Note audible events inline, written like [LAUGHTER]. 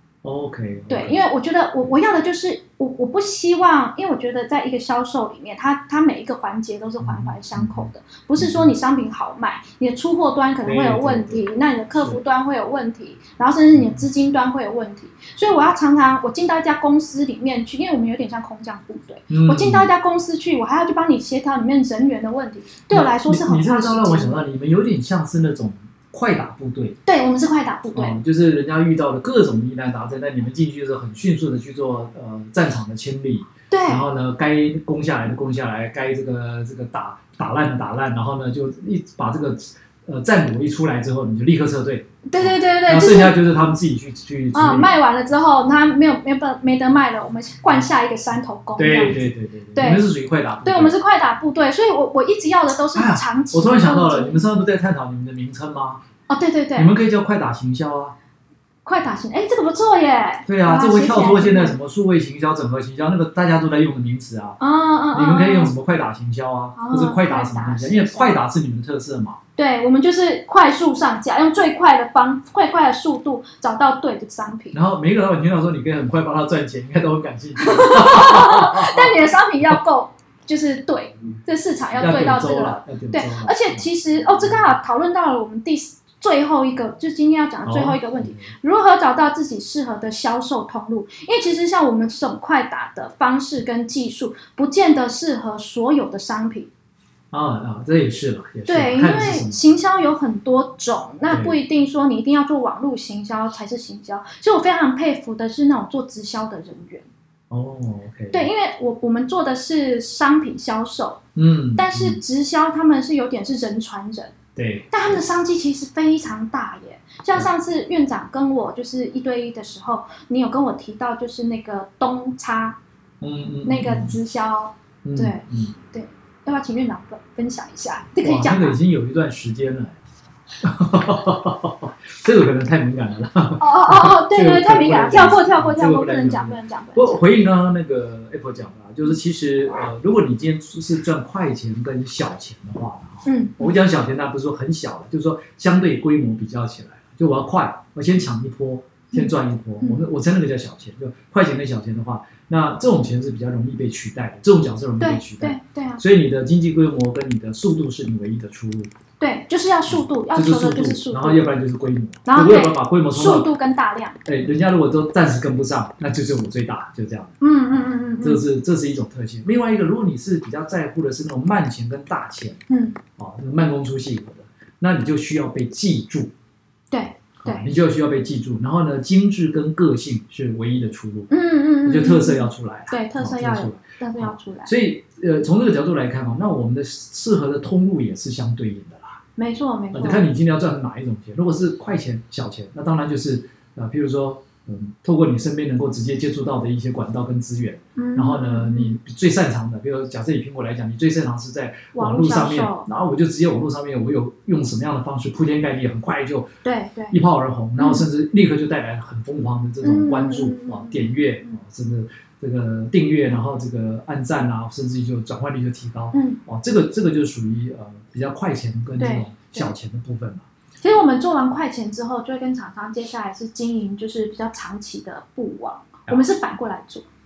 OK，对，因为我觉得我我要的就是我我不希望，因为我觉得在一个销售里面，它它每一个环节都是环环相扣嗯的，不是说你商品好卖，你的出货端可能会有问对题，那你的客服端会有问题，然后甚至你的资金端会有问题，所以我要常常我进到一家公司里面去，因为我们有点像空降部队，嗯我进到一家公司去，我还要去帮你协调里面人员的问题，对我来说是你很你这花样时让我想间。到，你们有点像是那种快打部队，对，我们是快打部队，嗯，就是人家遇到了各种疑难杂症，那你们进去的时候很迅速的去做呃战场的清理，对然后呢，该攻下来的攻下来，该这个这个打打烂的打烂，然后呢就一把这个呃战果一出来之后，你就立刻撤退，对对对然对，后就剩是下就是他们自己去去处理啊，卖完了之后，他没有没得没得卖了，我们换下一个山头工。这样对子对对对对你们是属于快打部队，对，我们是快打部队，所以我我一直要的都是啊长期。我突然想到了，你们长期上次不是在探讨你们的名称吗？哦，对对对，你们可以叫快打行销啊。快打型，哎，这个不错耶。对啊，这会跳脱现在什么？么数位行销、整合行销，那个大家都在用的名词啊。啊啊啊！你们可以用什么？么快打行销啊，哦或者快打什么东西啊？因为快打是你们的特色嘛。对，我们就是快速上架，用最快的方、最快的速度找到对的商品。然后每一个老板听到说你可以很快帮他赚钱，应该都很感兴 [LAUGHS] 趣。但你的商品要够，就是对，这市场要对到点这粥个了，要点对粥了，嗯而且其实哦，这刚好讨论到了我们第四最后一个，就今天要讲的最后一个问题，如何找到自己适合的销售通路？因为其实像我们这种快打的方式跟技术，不见得适合所有的商品。啊啊，这也是了，也是啦对，因看你是为什行销有很多种，那对不一定说你一定要做网络行销才是行销。所以我非常佩服的是那种做直销的人员。么。哦，OK。对，因，为我我们做的是商品销售，嗯，但是嗯直销他们是有点是人传人。对，但他们的商机其实非常大耶。嗯像上次院长跟我就是一对一的时候，你有跟我提到就是那个东差嗯嗯，那个直销，嗯对，嗯，要不要请院长分分享一下？这可以哇，讲那个已吗？经有一段时间了。 [LAUGHS] 这个可能太敏感了啦。哦哦哦哦，对这对，个太敏感了，这个跳不过能跳过跳过，这个不不能能讲讲不能讲不不能过讲。回应刚刚那个 Apple 讲的啊，就是其实呃，如果你今天是赚快钱跟小钱的话啊，嗯我讲小钱，那不是说很小了，就是说相对规模比较起来，就我要快，我先抢一波，先赚一波。嗯我们我称那个叫小钱，就快钱跟小钱的话，那这种钱是比较容易被取代的，这种角色容易被对取代对。对啊，所以你的经济规模跟你的速度是你唯一的出入，对，就是要速度，要嗯这求的度，就是速然后要度，不然就是规模。然后我有办法把规模冲速到，度跟大量。哎，人家如果都暂时跟不上，那就是我最大，就这样。嗯嗯嗯嗯这嗯是这是一种特性。另外一个，如果你是比较在乎的是那种慢钱跟大钱嗯，啊，那慢工出细活的，那你就需要被记住，对对嗯啊，你就需要被记住。然后呢，精致跟个性是唯一的出路，嗯嗯嗯，就特色嗯要出来啦，对特色要啊出有来。，特色要出来，所以呃，从这个角度来看啊，那我们的适合的通路也是相对应的啦。没错没啊错你。看你今天要赚哪一种钱？如果是快钱、小钱，那当然就是呃，譬如说。嗯，透过你身边能够直接接触到的一些管道跟资源，嗯然后呢，你最擅长的，比如假设以苹果来讲，你最擅长是在网络上面，网络销售然后我就直接网络上面，我有用什么样的方式铺天盖地，很快就对对一炮而红，然后甚至立刻就带来很疯狂的这种关注嗯啊、点阅啊、甚至这个订阅，然后这个按赞啊，甚至就转换率就提高嗯。哦、这个这个就属于呃比较快钱跟这种小钱的部分嘛。其实我们做完快钱之后，就会跟厂商接下来是经营就是比较长期的布网，我们是反过来做。